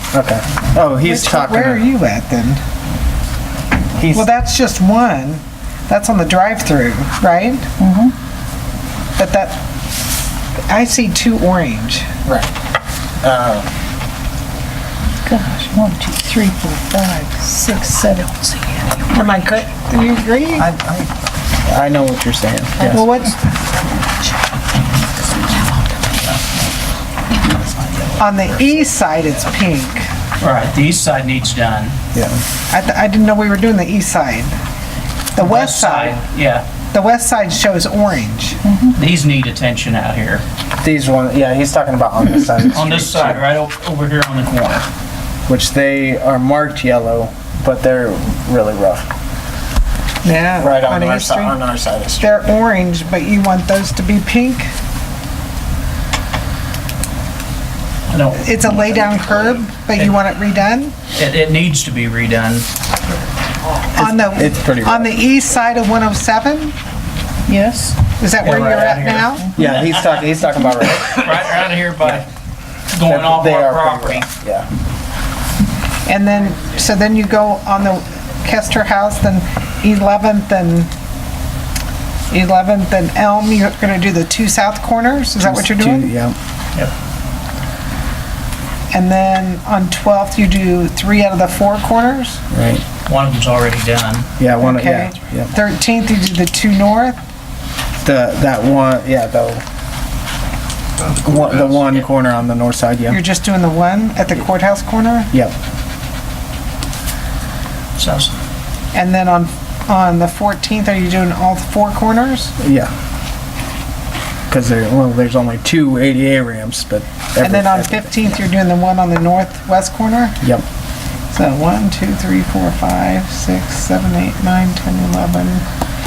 Okay. Oh, he's Which- talking. Where are you at then? He's, Well, that's just one. That's on the drive-through, right? Mm-hmm. But that, I see two orange. right. Gosh, one, two, three, four, five, six, seven. Am I good? Do you agree? I, I, I know what you're saying. Yes. Well, what's? On the east side, it's pink. All right, the east side needs done. yeah. I, th- I didn't know we were doing the east side. The west side, Yeah, the west side shows orange. these need attention out here. These one. Yeah, he's talking about on this side. of the On this street, side, right o- over here on the corner. too, Which they are marked yellow, but they're really rough. Yeah. Right on, our East side. Street. On our side of the street. They're orange, but you want those to be pink? I don't, It's a lay-down curb, but you want it redone? it, it needs to be redone. On the, it's pretty rough. on the east side of 107? Yes? Is that Yeah, where you're right out at here. now? Yeah, he's talking. He's talking about right. Right around here by going off They our are pretty property. rough, Yeah. And then, so then you go on the Kester House, then 11th and, 11th and Elm, you're gonna do the two south corners? Is that what you're Two- doing? Yeah. And then on 12th, you do three out of the four corners? Right. One of them's already done. Yeah. One. of Okay. Yeah. Yeah. 13th, you do the two north? The that one. Yeah. The. One, the one corner on the north side. You're Yeah. just doing the one at the courthouse corner? Yep. So, And then on, on the 14th, are you doing all four corners? Yeah. Because there, well, there's only two ADA ramps, but. And then on every- 15th, you're doing the one on the northwest corner? Yep. So 1, 2, 3, 4, 5, 6, 7, 8, 9, 10, 11,